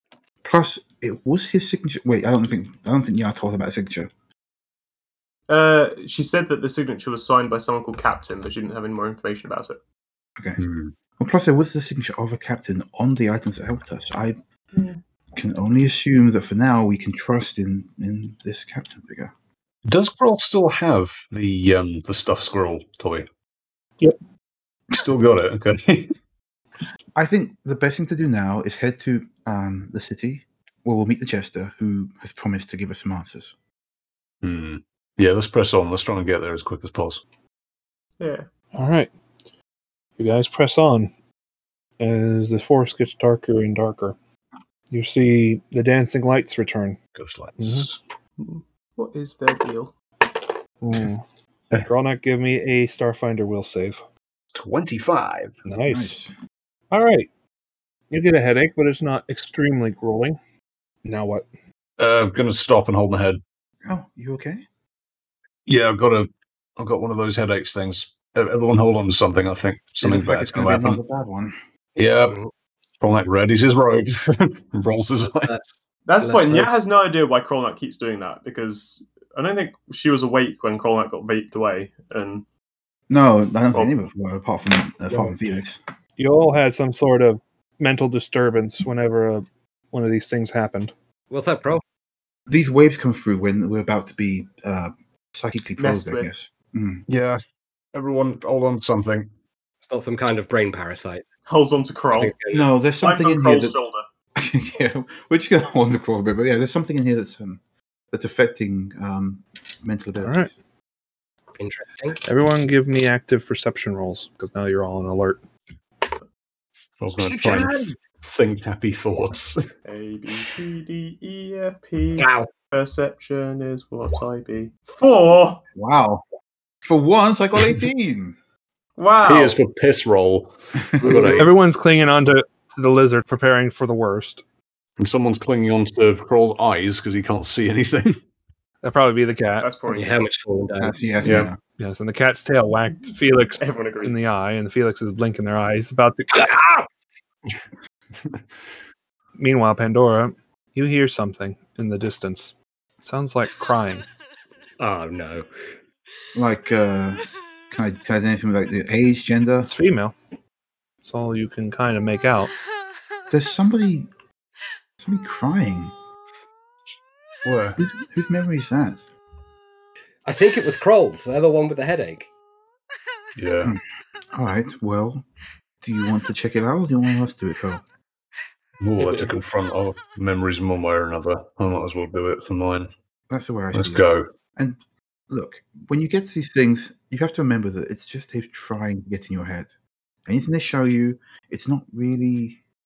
Plus, it was his signature. Wait, I don't think I don't think Yar told about his signature. Uh, she said that the signature was signed by someone called Captain, but she didn't have any more information about it. Hmm. Okay. Well, plus, there was the signature of a captain on the items that helped us. I Hmm. can only assume that for now we can trust in in this captain figure. Does Groll still have the um, the stuffed squirrel toy? Yep. Still got it. Okay. I think the best thing to do now is head to um, the city, where we'll meet the jester who has promised to give us some answers. Hmm. Yeah, let's press on. Let's try and get there as quick as possible. Yeah. All right. You guys press on. As the forest gets darker and darker, you see the dancing lights return. Ghost lights. What is their deal? Ooh. Gronak, give me a Starfinder will save. Twenty-five. nice. All right. You get a headache, but it's not extremely grueling. Now what? Uh, I'm gonna stop and hold my head. Oh, you okay? Yeah, I've got a, I've got one of those headaches things. E- Everyone, hold on to something. I think something Looks like bad's it's going going to to be happen. another bad one. Yeah, Cromlech readies his robe, and rolls his eyes. That's the Well, point. Nya that's it. has no idea why Krolnak keeps doing that because I don't think she was awake when Krolnak got vaped away. And No, I don't Oh. think any of us were, apart from uh, apart from Felix. You all had some sort of mental disturbance whenever uh one of these things happened. What's up, bro? These waves come through when we're about to be uh, psychically Messed probed, I with. guess. Mm. Yeah, everyone, hold on to something. It's not some kind of brain parasite. holds on to I Krol. think it's No, there's Climbs something on in here Krol's that's shoulder. yeah, we're just gonna on the crawl a bit, but yeah, there's something in here that's um, that's affecting um, mental abilities. Alright. interesting. Everyone give me active perception rolls, because now you're all on alert. I was going to try and think happy thoughts. A B C D E F P. Wow. Perception is what I be. Four. Wow. For once, I got 18. Wow. P is for piss roll. I got eight. Everyone's clinging onto to the lizard, preparing for the worst. And someone's clinging on to Kroll's eyes because he can't see anything. That'd probably be the cat. That's probably Yeah, how much falling down? That's, yeah, Yeah. yeah. Yes, and the cat's tail whacked Felix everyone in agrees. the eye, and Felix is blinking their eyes about to. Ah! Meanwhile, Pandora, you hear something in the distance. Sounds like crying. Oh no. Like, uh, can I tell anything like the age, gender? It's female. That's all you can kind of make out. There's somebody, somebody crying. Where? Whose, whose memory is that? I think it was Krolls. They're the one with the headache. Yeah. All right. Well, do you want to check it out, or do you want us to do it, Carl? We'll have to confront our memories in one way or another. I might as well do it for mine. That's the way I Let's see it. go. And look, when you get to these things, you have to remember that it's just they've trying to get in your head. Anything they show you, it's not really,